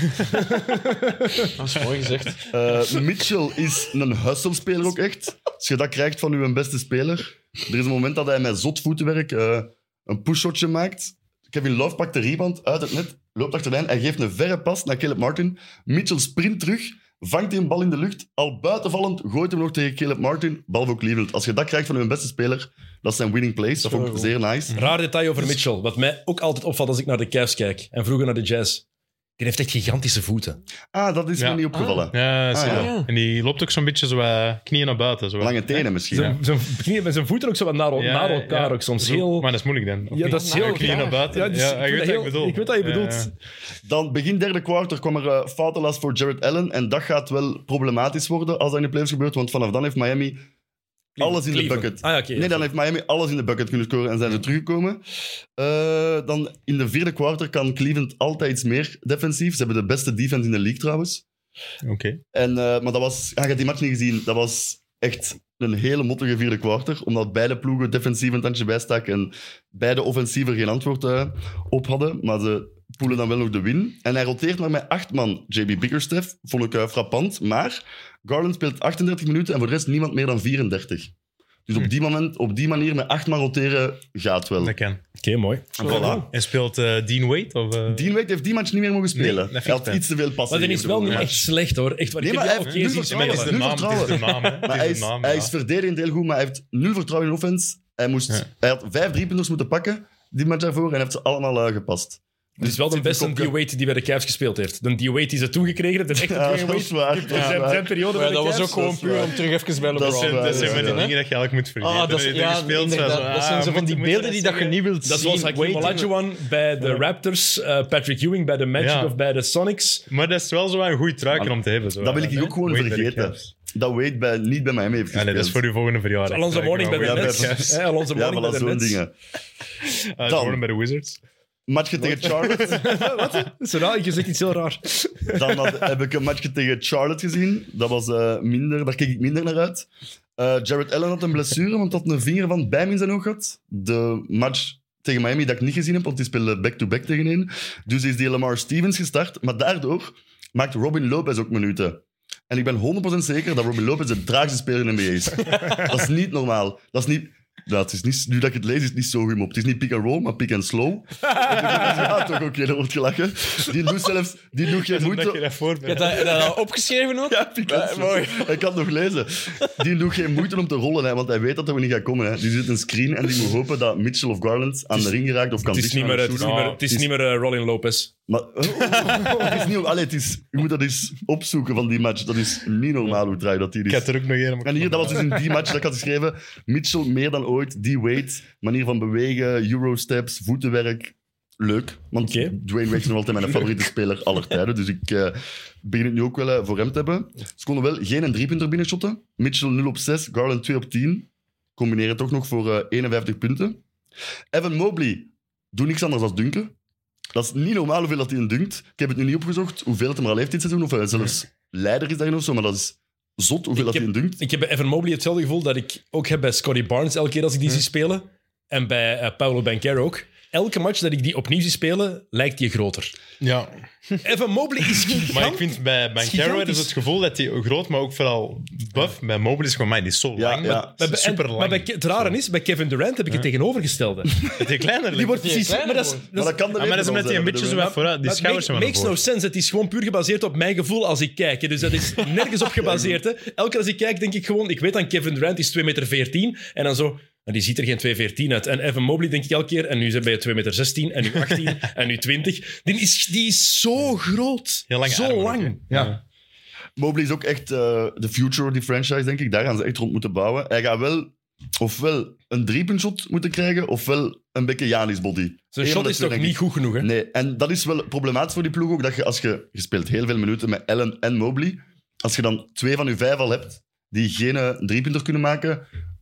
Dat is mooi gezegd. Eh, Mitchell is een hustle-speler ook echt. Als je dat krijgt van uw beste speler. Er is een moment dat hij met zot voetenwerk eh, een pushshotje maakt. Kevin Love pakt de rebound uit het net, loopt achterlijn en geeft een verre pas naar Caleb Martin. Mitchell sprint terug, vangt die een bal in de lucht. Al buitenvallend gooit hem nog tegen Caleb Martin. Bal voor Cleveland. Als je dat krijgt van uw beste speler, dat zijn winning plays. Dat vond ik zeer nice. Raar detail Dus- over Mitchell, wat mij ook altijd opvalt als ik naar de Cavs kijk en vroeger naar de Jazz. Die heeft echt gigantische voeten. Ah, dat is Ja. me niet opgevallen. Ja, zie je ja. wel. En die loopt ook zo'n beetje zo eh, knieën naar buiten. Zo, Lange tenen misschien. Zijn, zijn knieën met zijn voeten ook zo wat naar, Ja, naar elkaar. ja. Ook soms Zo, heel... Maar dat is moeilijk dan. of Ja, niet? dat is Ja, heel knieën raar. naar buiten. Ja, dus ik ik vind weet dat wat heel- ik bedoel. ik weet wat je bedoelt. Ja, ja. Dan begin derde kwartier kwam er eh, foutenlast voor Jared Allen. En dat gaat wel problematisch worden als dat in de playoffs gebeurt. Want vanaf dan heeft Miami alles in de Cleveland. bucket. Ah, ja, oké. Nee, dan heeft Miami alles in de bucket kunnen scoren en zijn ze teruggekomen. Eh, dan in de vierde kwartier kan Cleveland altijd iets meer defensief. Ze hebben de beste defense in de league trouwens. Oké. En, eh, maar dat was, ah, je hebt die match niet gezien. Dat was echt een hele mottige vierde kwartier. Omdat beide ploegen defensief een tandje bijstaken. En beide offensiever geen antwoord eh, op hadden. Maar ze poelen dan wel nog de win. En hij roteert maar met acht man. JB Bickerstaff vond ik eh, frappant. Maar Garland speelt 38 minuten en voor de rest niemand meer dan 34. Dus Hm. op die, moment, op die manier met acht man roteren gaat wel. Dat kan. Oké, mooi. Voilà. En speelt eh, Dean Wade? Of, eh, Dean Wade heeft die match niet meer mogen Nee, spelen. dat vind hij ik had fijn. iets te veel passen. Maar dat is gegeven wel niet voor mij. echt slecht hoor. Echt, waar. Nee, ik maar dus- heb dus- hij die heeft al nul keer zien maar vertrouwen. het is spelen. de Nu naam. Het is de naam. hè. Maar Het hij is is, de naam, hij ja. is verdedigend heel goed, maar hij heeft nul vertrouwen in offense. Hij, moest, Ja. hij had vijf driepunters moeten pakken, die match daarvoor, en hij heeft ze allemaal eh, gepast. Het is wel de zit een beste kopje. D-Wade die bij de Cavs gespeeld heeft. De D-Wade die ze toegekregen heeft, de Ja, echte dat is D-Wade. waar. Die- Dat is zijn- waar. Zijn periode bij Maar de dat was Cavs. ook gewoon puur om terug even bij Dat is LeBron eh, waar, Dat zijn Ja, van die ja. dingen dat je eigenlijk moet vergeten. Ah, dat, is, je ja, speelt, inderdaad. zo, dat ah, zijn zo van moet- die moet beelden die dat je zien. niet wilt Dat zien. was Hakim Waiting. Olajuwon bij de Raptors, eh, Patrick Ewing bij de Magic Ja. of bij de Sonics. Maar dat is wel zo wel een goede truiker om te hebben. Zo, dat wil wel, ik hè. ook gewoon Wade bij de vergeten. Cavs. Dat Wade bij, niet bij Miami heeft Ja, gespeeld. nee, dat is voor uw volgende verjaardag. Alonso Morning bij de ja, bij de Nets. Cavs. Eh, Alonso ja, Mourning bij voilà, de zo'n Nets. dingen. Dan. Morning bij de Wizards. Matchje tegen Charlotte. Zo raar, je zegt iets heel raar. Dan had- heb ik een matchje tegen Charlotte gezien. Dat was eh, minder, daar keek ik minder naar uit. Eh, Jared Allen had een blessure, want dat een vinger van Bijm in zijn oog had. De match tegen Miami dat ik niet gezien heb, want die speelde back-to-back tegenin. Dus is die Lamar Stevens gestart. Maar daardoor maakt Robin Lopez ook minuten. En ik ben 100% zeker dat Robin Lopez de traagste speler in de NBA is. dat is niet normaal. Dat is niet... Ja, het is niet, nu dat ik het lees, is het niet zo humor. Het is niet pick and roll, maar pick and slow. ja, toch oké, dan wordt gelachen. Die doet zelfs die doet geen Omdat je moeite. daarvoor bent. Je hebt dat, dat al opgeschreven ook? Ja, pick and slow. mooi. Hij kan het nog lezen. Die doet geen moeite om te rollen, hè, want hij weet dat er niet gaat komen. Hè. Die zit een screen en die moet hopen dat Mitchell of Garland aan de ring geraakt of kan Het is pitchen niet aan meer, een het is shooter. niet meer, het is niet meer eh, Robin Lopez. Maar, Oh, het is niet, allee, het is, je moet dat eens opzoeken van die match. Dat is niet normaal hoe traag dat die Ik is. had er ook nog een. maar- En hier, dat was dus in die match dat ik had geschreven. Mitchell meer dan ooit, die weight, manier van bewegen, eurosteps, voetenwerk. Leuk, want Oké. Dwayne Wade is nog altijd mijn favoriete speler aller tijden. Dus ik eh, begin het nu ook wel eh, voor hem te hebben. Ze konden wel geen en driepunter binnenshotten. Mitchell 0 op 6, Garland 2 op 10. Combineren toch nog voor eh, 51 punten. Evan Mobley doet niks anders dan dunken. Dat is niet normaal hoeveel dat hij in dunkt. Ik heb het nu niet opgezocht hoeveel het hem al heeft dit seizoen. Of hij zelfs leider is daarin of zo. Maar dat is zot hoeveel Ik dat hij in heb- dunkt. Ik heb bij Evan Mobley hetzelfde gevoel dat ik ook heb bij Scotty Barnes elke keer als ik die Hmm. zie spelen. En bij eh, Paolo Banchero ook. Elke match dat ik die opnieuw zie spelen, lijkt die groter. Ja. Evan Mobley is gigant. Maar ik vind bij Bankero gigantisch. dus het gevoel dat hij groot, maar ook vooral buff. Bij Mobley is gewoon, mij die is zo Ja, lang. ja. maar Maar bij- en- Super lang. Maar bij, Ke- het rare is, bij Kevin Durant heb ik het tegenovergestelde. Dat hij kleiner Die lijkt. wordt Die precies... kleiner Maar dat is, wordt. Maar dat kan Ja, Dus- Ah, maar dat is omdat hij een beetje zo wat vooruit... Die Maar het schouders zijn make- wel makes voor. no sense. Het is gewoon puur gebaseerd op mijn gevoel als ik kijk. hè. Dus dat is nergens op gebaseerd. Hè. Elke keer als ik kijk, denk ik gewoon... Ik weet dan Kevin Durant is 2,14 meter. en dan zo... En die ziet er geen 2,14 uit. En Evan Mobley denk ik elke keer... En nu zijn bij 2,16 meter. en nu 18 en nu 20. Die is, die is zo groot. Heel lange zo armen ook, lang. hè. ja. Mobley is ook echt eh, de future of die franchise, denk ik. Daar gaan ze echt rond moeten bouwen. Hij gaat wel ofwel een driepuntshot moeten krijgen, ofwel een beetje Janis body. Zijn Eén van shot de is twee, toch denk niet ik. goed genoeg, hè? Nee, en dat is wel problematisch voor die ploeg ook. Dat je, als je, je speelt heel veel minuten met Allen en Mobley. Als je dan twee van je vijf al hebt die geen eh, driepunter kunnen maken,